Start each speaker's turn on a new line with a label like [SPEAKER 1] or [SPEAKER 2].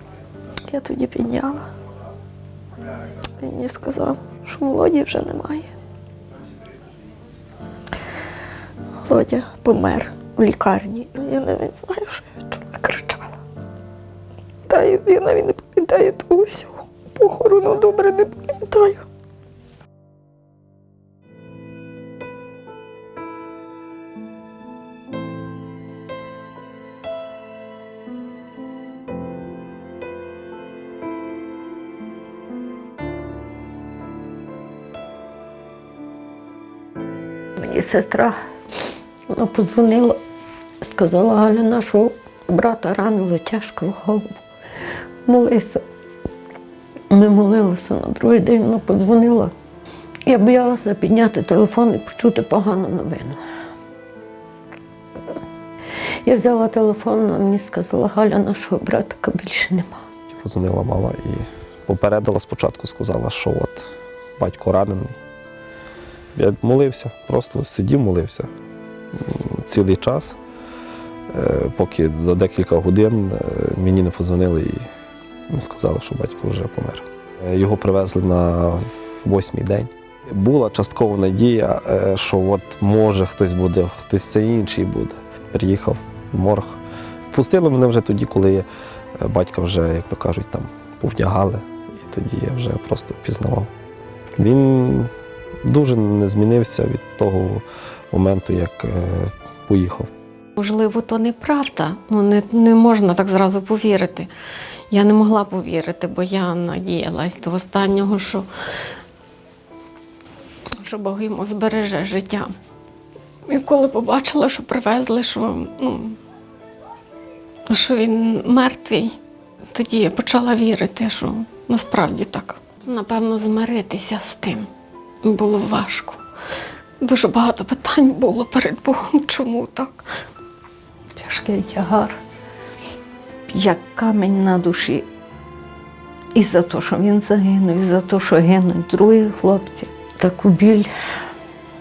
[SPEAKER 1] Я тоді підняла. Він мені сказав, що Володі вже немає. Володя помер в лікарні. Я навіть знаю, що я чула, кричала. Та я навіть не пам'ятаю того всього. Похорону добре не пам'ятаю.
[SPEAKER 2] Мені сестра вона подзвонила, сказала Галя, нашого брата ранило тяжко в голову. Молися. Ми молилися на другий день, вона подзвонила. Я боялася підняти телефон і почути погану новину. Я взяла телефон, вона мені сказала, Галя, нашого братика більше нема.
[SPEAKER 3] Позвонила мама і попередила спочатку, сказала, що от батько ранений. Я молився, просто сидів, молився цілий час, е, поки за декілька годин е, мені не позвонили і не сказали, що батько вже помер. Е, Його привезли на восьмий день. Була часткова надія, що от може хтось буде, хтось інший буде. Приїхав в морг. Впустили мене вже тоді, коли батька вже, як то кажуть, там повдягали, і тоді я вже просто впізнавав. Він дуже не змінився від того моменту, як е, поїхав.
[SPEAKER 4] Можливо, то неправда. Ну, не, не можна так зразу повірити. Я не могла повірити, бо я надіялась до останнього, що, що Бог йому збереже життя. І коли побачила, що привезли, що, ну, що він мертвий, тоді я почала вірити, що насправді так. Напевно, змиритися з тим було важко. Дуже багато питань було перед Богом. Чому так?
[SPEAKER 5] Тяжкий тягар, як камінь на душі. І за те, що він загинув, і за те, що гинуть другі хлопці.
[SPEAKER 2] таку біль